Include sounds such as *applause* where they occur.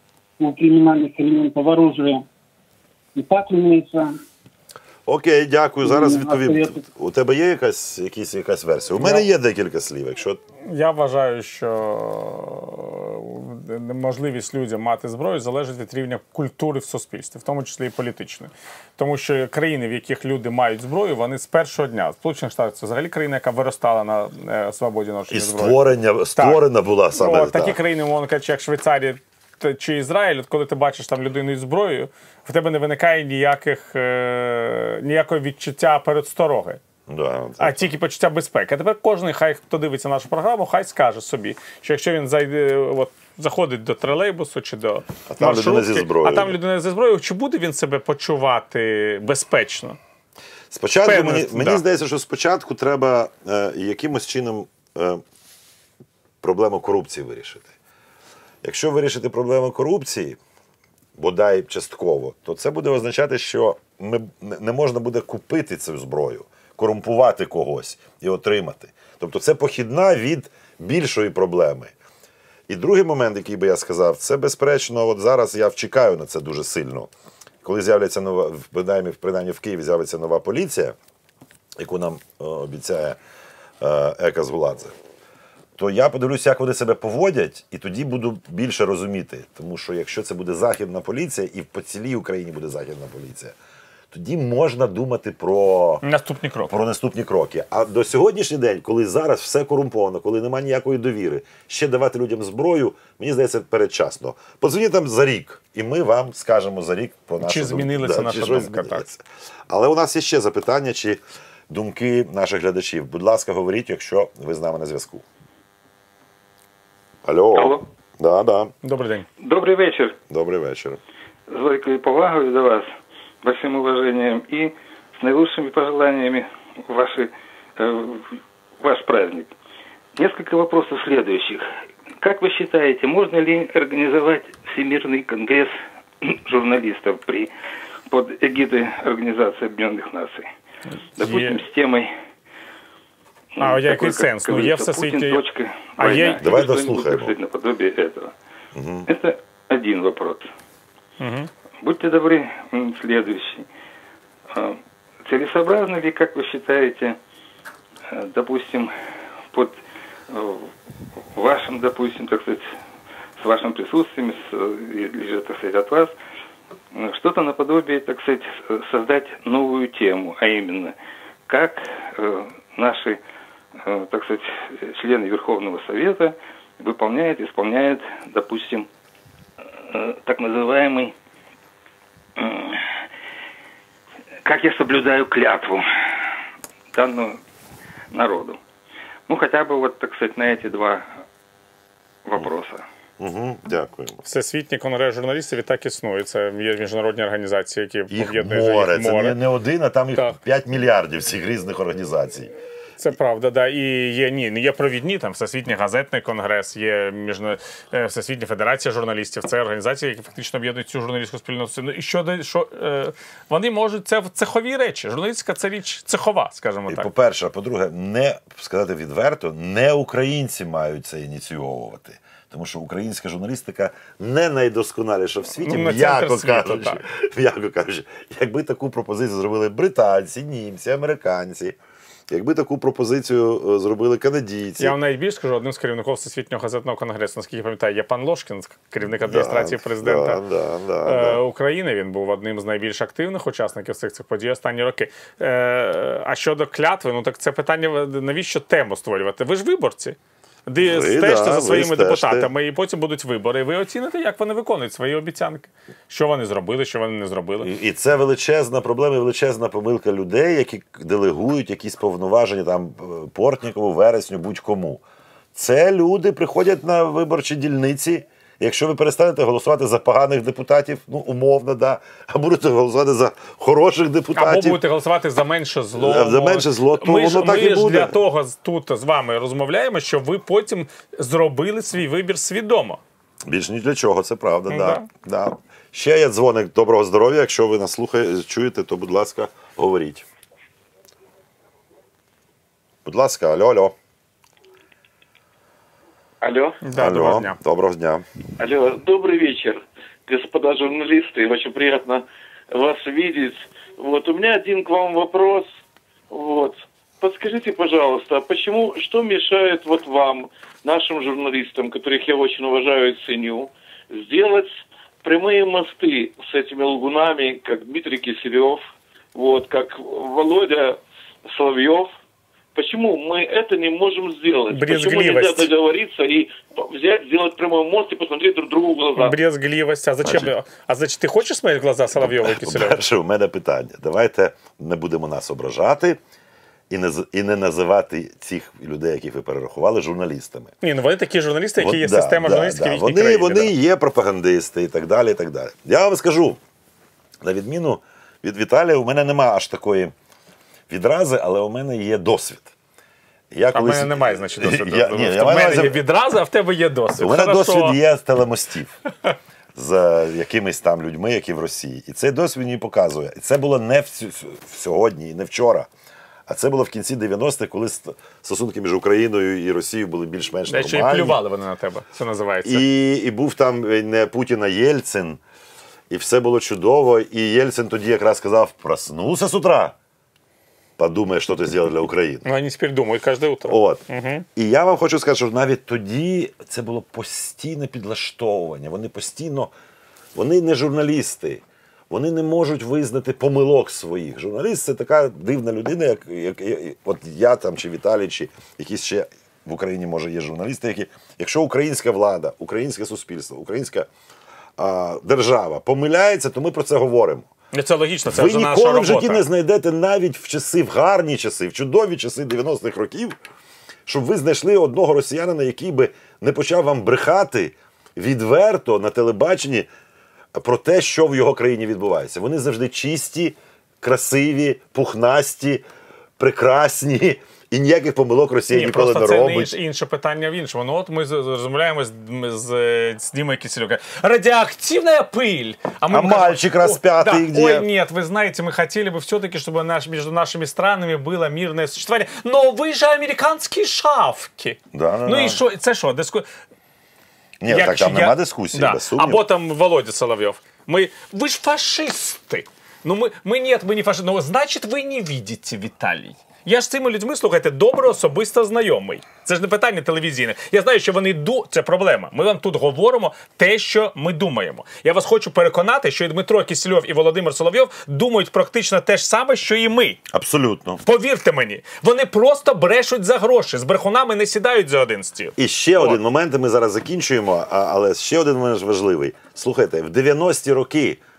ну, у криминальных элементов оружия і так имеется. Окей, дякую. Зараз відповім. У тебе є якась якісь, якась версія? У мене є декілька слів. Якщо я вважаю, що можливість людям мати зброю залежить від рівня культури в суспільстві, в тому числі і політичної. Тому що країни, в яких люди мають зброю, вони з першого дня Сполучених Штатів це взагалі країна, яка виростала на е, свободі і ношення зброї. створення створена була саме Ну, такі так. країни, умовно кажучи, як Швейцарія чи Ізраїль, от коли ти бачиш там людину із зброєю, в тебе не виникає ніяких, е, ніякого відчуття передстороги. Да, А тільки почуття безпеки. А тепер кожен, хай хто дивиться нашу програму, хай скаже собі, що якщо він зайде, от, заходить до тролейбусу чи до А там людина зі зброєю. а там людина зі зброєю, чи буде він себе почувати безпечно? Спочатку мені, Впевненість, мені да. здається, що спочатку треба е, якимось чином е, проблему корупції вирішити. Якщо вирішити проблему корупції, бодай частково, то це буде означати, що ми, не не можна буде купити цю зброю, корумпувати когось і отримати. Тобто це похідна від більшої проблеми. І другий момент, який би я сказав, це безперечно, от зараз я чекаю на це дуже сильно. Коли з'являться нова, принаймні, принаймні в Києві з'явиться нова поліція, яку нам е, обіцяє е, Ека Згуладзе, то я подивлюся, як вони себе поводять, і тоді буду більше розуміти. Тому що якщо це буде західна поліція, і по цілій Україні буде західна поліція, тоді можна думати про Наступний крок. про наступні кроки. А до сьогоднішній день, коли зараз все корумповано, коли немає ніякої довіри, ще давати людям зброю, мені здається, передчасно. Подзвоніть там за рік, і ми вам скажемо за рік про нашу Чи змінилася чи наша щось думка, змінилося. Але у нас є ще запитання чи думки наших глядачів. Будь ласка, говоріть, якщо ви з нами на зв'язку. Алло. Алло. Да, да. Добрий день. Добрий вечір. Добрий вечір. З великою повагою до вас, большим уважением и с наилучшими пожеланиями ваши, э, ваш праздник. Несколько вопросов следующих. Как вы считаете, можно ли организовать Всемирный конгресс *clears throat* журналистов при, под эгидой Организации Объединенных Наций? Допустим, с темой... Ну, а я такой, сенс. Как, ну, я в сосвете... Путин, а точка, а война. я... Давай дослухаем. Наподобие этого. Угу. Это один вопрос. Угу. Будьте добры, следующий. А, Целесообразно ли, как вы считаете, э, допустим, под э, вашим, допустим, так сказать, с вашим присутствием, с, э, или же, так сказать, от вас, что-то наподобие, так сказать, создать новую тему, а именно, как наши, так сказать, члены Верховного Совета выполняют, исполняют, допустим, так называемый, как я соблюдаю клятву данного народу. Ну, хотя бы вот, так сказать, на эти два вопроса. Угу, дякуємо. Всесвітній конгрес журналістів і так існує. Це є міжнародні організації, які Їх об'єднують море, їх це море. не, не один, а там їх Так. 5 мільярдів цих різних організацій. Це правда, да. І є ні, є провідні там Всесвітній газетний конгрес, є міжна... е, Всесвітня федерація журналістів. Це організації, які фактично об'єднують цю журналістську спільноту. Ну і що, що е, вони можуть це цехові речі. Журналістика це річ цехова, скажімо І так. по-перше, а по-друге, не сказати відверто, не українці мають це ініціювати. Тому що українська журналістика не найдосконаліша в світі, Ну, м'яко кажучи. М'яко кажучи, якби таку пропозицію зробили британці, німці, американці, якби таку пропозицію е, зробили канадійці. Я вам навіть більше скажу, одним з керівників Всесвітнього газетного конгресу, наскільки я пам'ятаю, є пан Лошкін, керівник адміністрації Да, президента да, да, да, е. України. Він був одним з найбільш активних учасників всіх цих подій останні роки. Е, а щодо клятви, ну так це питання навіщо тему створювати? Ви ж виборці. Де Ви, стежте да, за своїми депутатами, і потім будуть вибори. І ви оціните, як вони виконують свої обіцянки. Що вони зробили, що вони не зробили. І, і це величезна проблема, і величезна помилка людей, які делегують якісь повноваження там е, Портнікову, вересню, будь-кому. Це люди приходять на виборчі дільниці. Якщо ви перестанете голосувати за поганих депутатів, ну умовно, да, а будете голосувати за хороших депутатів. Або будете голосувати за менше зло. За менше зло, то ми ж, так ми і ж буде. для того тут з вами розмовляємо, щоб ви потім зробили свій вибір свідомо. Більш ні для чого, це правда. Ну, да. да. Да. Ще є дзвоник доброго здоров'я. Якщо ви нас слухаєте, чуєте, то, будь ласка, говоріть. Будь ласка, алло, алло. Алло, Да, алло. доброго дня. Доброго дня. алло, добрый вечер, господа журналисты. Очень приятно вас видеть. Вот у меня один к вам вопрос. Вот, подскажите, пожалуйста, а почему, что мешает вот вам, нашим журналистам, которых я очень уважаю и ценю, сделать прямые мосты с этими лгунами, как Дмитрий Киселев, вот, как Володя Соловьев? Почему мы это не можем сделать? Почему нельзя договориться и взять, сделать прямой мост и посмотреть друг другу в глаза? Брезгливость. А зачем? Значить- а значит, ти хочеш смотреть в глаза Соловйова і *laughs* Киселева? Перше, у мене питання. Давайте не будемо нас ображати і не, і не називати цих людей, яких ви перерахували, журналістами. Ні, ну вони такі журналісти, які є да, система да, журналістики да. Вони, країні. вони да. є пропагандисти і так далі. і так далі. Я вам скажу, на відміну від Віталія, у мене немає аж такої відрази, але у мене є досвід. Я А в мене немає, значить, досвіду. Я, ні, я маю на мене є відразу, а в тебе є досвід. у мене Хорошо. досвід є з телемостів *laughs* з якимись там людьми, які в Росії. І цей досвід мені показує. І це було не в, в сьогодні і не вчора. А це було в кінці 90-х, коли стосунки між Україною і Росією були більш-менш нормальні. плювали вони на тебе. Це називається. І, і був там е, не Путін, а Єльцин. І все було чудово. І Єльцин тоді якраз сказав: проснувся з утра. Подумай, що ти зробив для України. Ну, вони тепер думають кожне утро. От. І я вам хочу сказати, що навіть тоді це було постійне підлаштовування. Вони постійно, вони не журналісти, вони не можуть визнати помилок своїх. Журналіст це така дивна людина, як, як, як от я там чи Віталій, чи якісь ще в Україні може є журналісти, які, якщо українська влада, українське суспільство, українська а, держава помиляється, то ми про це говоримо. Ну, Це логічно, це Ви вже наша ніколи в житті не знайдете навіть в часи, в гарні часи, в чудові часи 90-х років, щоб ви знайшли одного росіянина, який би не почав вам брехати відверто на телебаченні про те, що в його країні відбувається. Вони завжди чисті, красиві, пухнасті, прекрасні. і ніяких помилок Росія Ні, ніколи не це робить. Це інше питання в іншому. Ну от ми розмовляємо з, з, з Дімою Киселюка. Радіоактивна пиль. А, ми а кажемо, мальчик распятый да, где? Ой, нет, вы знаете, мы хотели бы все-таки, чтобы наш, между нашими странами было мирное существование. Но вы же американские шавки. Да, ну да. і що, це що? Диску... Ні, Як, так там я... нема дискусії, да. без сумнів. Або там Володя Соловйов. Ми... Ви ж фашисти. Ну, ми, ми ні, ми не фашисти. Ну, значить, ви не видите, Віталій. Я ж з цими людьми, слухайте, добре особисто знайомий. Це ж не питання телевізійне. Я знаю, що вони ду... це проблема. Ми вам тут говоримо те, що ми думаємо. Я вас хочу переконати, що і Дмитро Кісельов і Володимир Соловйов думають практично те ж саме, що і ми. Абсолютно. Повірте мені, вони просто брешуть за гроші. З брехунами не сідають за один стіл. І ще один момент, ми зараз закінчуємо, але ще один момент важливий. Слухайте, в 90-ті роки,